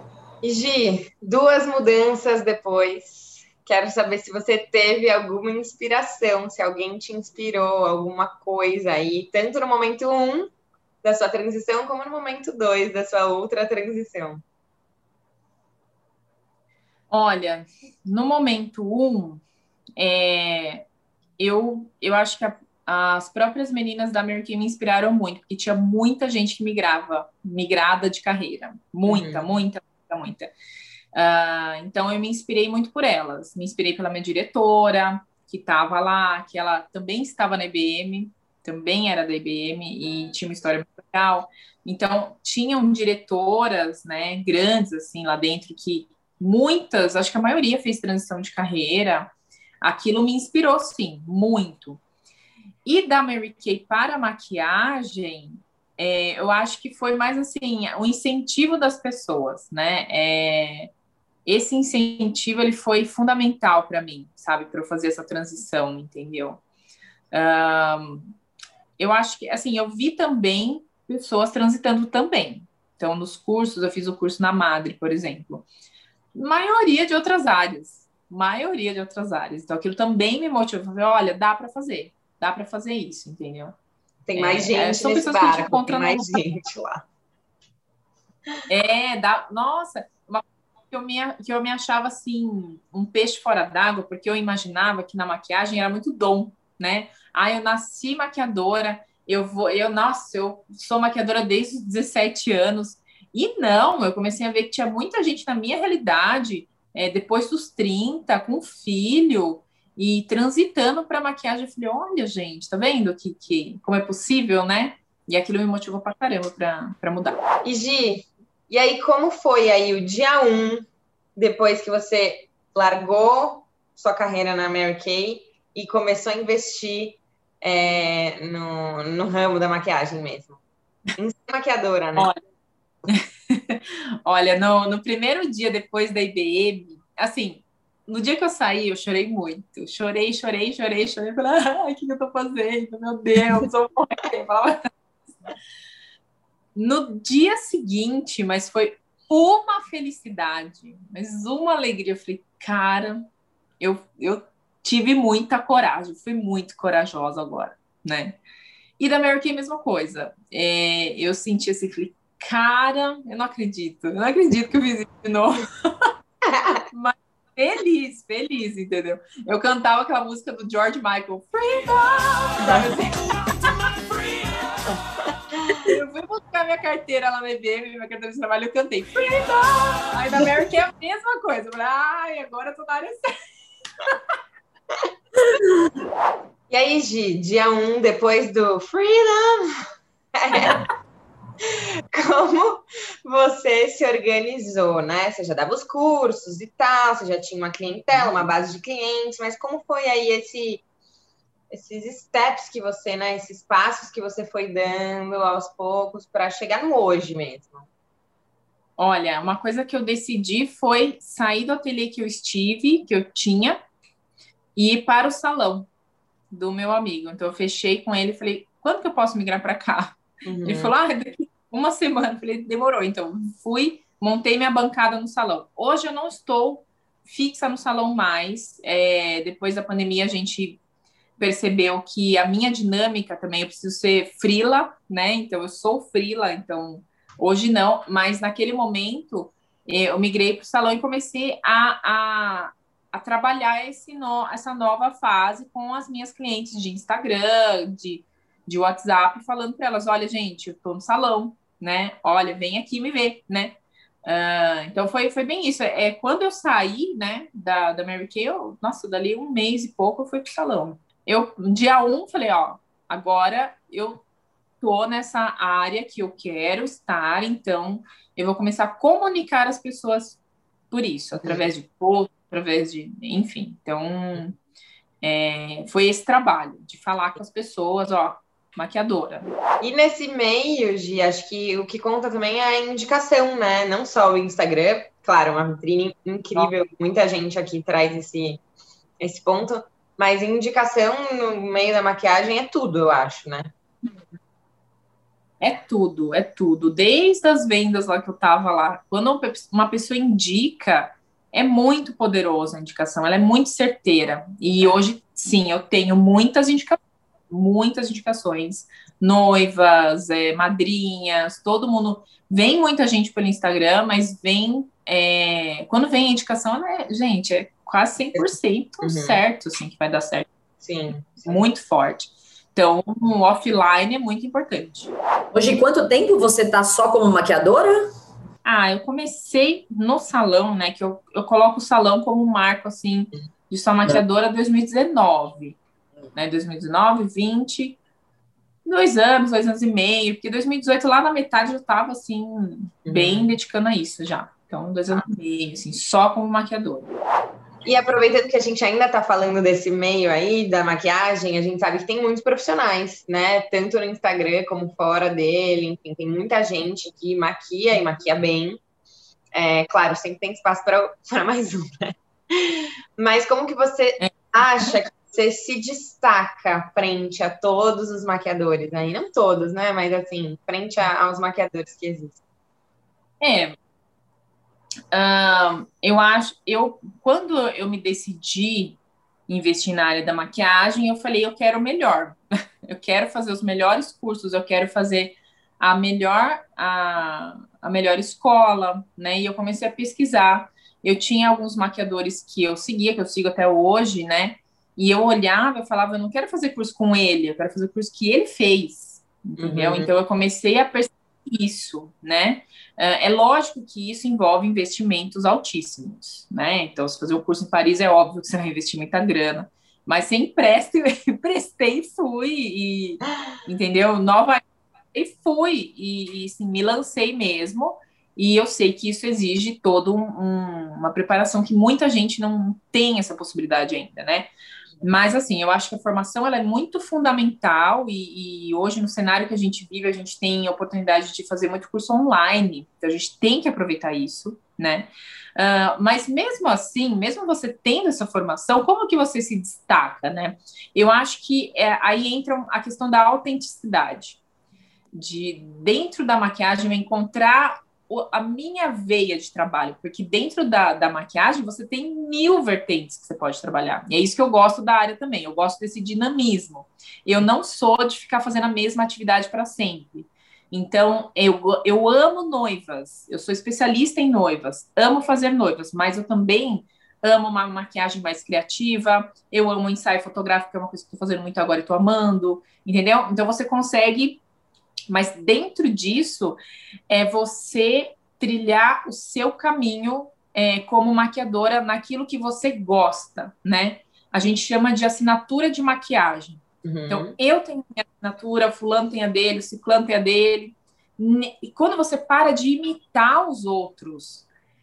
E Gi, duas mudanças depois. Quero saber se você teve alguma inspiração, se alguém te inspirou, alguma coisa aí, tanto no momento um da sua transição, como no momento dois da sua outra transição. Olha, no momento um, é, eu, eu acho que a, as próprias meninas da American me inspiraram muito, porque tinha muita gente que migrava, migrada de carreira. Muita, uhum. muita, muita, muita. Uh, então eu me inspirei muito por elas. Me inspirei pela minha diretora, que estava lá, que ela também estava na IBM, também era da IBM e tinha uma história muito legal. Então, tinham diretoras, né, grandes, assim, lá dentro, que muitas, acho que a maioria fez transição de carreira. Aquilo me inspirou, sim, muito. E da Mary Kay para maquiagem, é, eu acho que foi mais assim, o incentivo das pessoas, né? É, esse incentivo ele foi fundamental para mim, sabe, para eu fazer essa transição, entendeu? Um, eu acho que, assim, eu vi também pessoas transitando também. Então, nos cursos, eu fiz o curso na Madre, por exemplo maioria de outras áreas. Maioria de outras áreas. Então, aquilo também me motivou. Olha, dá para fazer. Dá para fazer isso, entendeu? Tem mais é, gente é, são pessoas barco, que encontram tem mais no... gente lá. É, dá... nossa, uma que eu, me, que eu me achava assim, um peixe fora d'água, porque eu imaginava que na maquiagem era muito dom, né? Ah, eu nasci maquiadora, eu vou, eu, nossa, eu sou maquiadora desde os 17 anos, e não, eu comecei a ver que tinha muita gente na minha realidade, é, depois dos 30, com filho, E transitando para maquiagem, eu falei, olha, gente, tá vendo que, que como é possível, né? E aquilo me motivou pra caramba para mudar. E Gi, e aí como foi aí o dia um, depois que você largou sua carreira na Mary Kay e começou a investir é, no, no ramo da maquiagem mesmo? Em ser maquiadora, né? Olha, Olha no, no primeiro dia depois da IBM, assim, no dia que eu saí, eu chorei muito. Chorei, chorei, chorei, chorei. Falei, ai, o que, eu tô fazendo? Meu Deus, eu vou morrer. No dia seguinte, mas foi uma felicidade, mas uma alegria. Eu falei, cara, eu, eu tive muita coragem, fui muito corajosa agora, né? E da Mary Kay, mesma coisa. É, eu senti assim, falei, cara, eu não acredito, eu não acredito que eu fiz isso de novo. mas feliz, feliz, entendeu? Eu cantava aquela música do George Michael, Freedom! Eu fui buscar minha carteira lá na IBM, minha carteira de trabalho, eu cantei Freedom! Aí na American é a mesma coisa. Eu falei, ai, agora eu tô na área certa. E aí, Gi, dia 1, um, depois do Freedom, como você se organizou, né? Você já dava os cursos e tal, você já tinha uma clientela, uma base de clientes, mas como foi aí esse esses steps que você, né, esses passos que você foi dando aos poucos para chegar no hoje mesmo? Olha, uma coisa que eu decidi foi sair do ateliê que eu estive, que eu tinha, e ir para o salão do meu amigo. Então eu fechei com ele e falei: "Quando que eu posso migrar para cá?" Uhum. Ele falou: "Ah, daqui uma semana". Falei: "Demorou". Então fui, montei minha bancada no salão. Hoje eu não estou fixa no salão mais. É, depois da pandemia a gente percebeu que a minha dinâmica também, eu preciso ser frila, né? Então, eu sou frila, então, hoje não, mas naquele momento, eh, eu migrei para o salão e comecei a, a, a trabalhar esse no, essa nova fase com as minhas clientes de Instagram, de, de WhatsApp, falando para elas, olha, gente, eu estou no salão, né? Olha, vem aqui me ver, né? Uh, então foi, foi bem isso. É, quando eu saí, né, da, da Mary Kay, eu, nossa, dali um mês e pouco eu fui pro salão eu, dia um, falei, ó, agora eu tô nessa área que eu quero estar, então eu vou começar a comunicar as pessoas por isso, através de post, através de, enfim. Então, é, foi esse trabalho de falar com as pessoas, ó, maquiadora. E nesse meio, Gi, acho que o que conta também é a indicação, né? Não só o Instagram, claro, uma vitrine incrível, muita gente aqui traz esse, esse ponto, mas indicação no meio da maquiagem é tudo, eu acho, né? É tudo, é tudo. Desde as vendas lá que eu tava lá, quando uma pessoa indica, é muito poderosa a indicação, ela é muito certeira. E hoje, sim, eu tenho muitas indicações, muitas indicações. Noivas, é, madrinhas, todo mundo. Vem muita gente pelo Instagram, mas vem. É, quando vem a indicação, é, gente, é quase 100% uhum. certo, assim, que vai dar certo. Sim, sim. Muito forte. Então, o offline é muito importante. Hoje, quanto tempo você está só como maquiadora? Ah, eu comecei no salão, né? Que eu, eu coloco o salão como um marco, assim, de só maquiadora 2019. Né, 2019, 20, dois anos, dois anos e meio, porque 2018, lá na metade, eu estava assim, uhum. bem dedicando a isso já. Então, dois anos e meio, assim, só como maquiadora. E aproveitando que a gente ainda está falando desse meio aí da maquiagem, a gente sabe que tem muitos profissionais, né? Tanto no Instagram como fora dele, enfim, tem muita gente que maquia e maquia bem. É, claro, sempre tem espaço para mais um, né? Mas como que você é. acha que você se destaca frente a todos os maquiadores aí? Não todos, né? Mas assim, frente a, aos maquiadores que existem. É, eu acho, eu quando eu me decidi investir na área da maquiagem, eu falei, eu quero o melhor. eu quero fazer os melhores cursos, eu quero fazer a melhor a, a melhor escola, né? E eu comecei a pesquisar. Eu tinha alguns maquiadores que eu seguia, que eu sigo até hoje, né? E eu olhava, eu falava, eu não quero fazer curso com ele, eu quero fazer o curso que ele fez, entendeu? Uhum. Então eu comecei a perceber isso, né? É, é lógico que isso envolve investimentos altíssimos, né? Então, se fazer o um curso em Paris, é óbvio que você vai investir muita grana. Mas sem preste, prestei e fui, e, entendeu? Nova e fui, e, e sim, me lancei mesmo. E eu sei que isso exige toda um, um, uma preparação que muita gente não tem essa possibilidade ainda, né? Mas, assim, eu acho que a formação ela é muito fundamental e, e, hoje, no cenário que a gente vive, a gente tem a oportunidade de fazer muito curso online, então a gente tem que aproveitar isso, né? Uh, mas mesmo assim, mesmo você tendo essa formação, como que você se destaca, né? Eu acho que é, aí entra a questão da autenticidade, de dentro da maquiagem encontrar a minha veia de trabalho, porque dentro da, da maquiagem você tem mil vertentes que você pode trabalhar. E é isso que eu gosto da área também. Eu gosto desse dinamismo. Eu não sou de ficar fazendo a mesma atividade para sempre. Então, eu, eu amo noivas, eu sou especialista em noivas, amo fazer noivas, mas eu também amo uma maquiagem mais criativa, eu amo ensaio fotográfico, que é uma coisa que estou fazendo muito agora e estou amando, entendeu? Então, você consegue mas dentro disso é você trilhar o seu caminho é, como maquiadora naquilo que você gosta, né? A gente chama de assinatura de maquiagem. Uhum. Então, eu tenho minha assinatura, fulano tem a dele, ciclano tem a dele. E quando você para de imitar os outros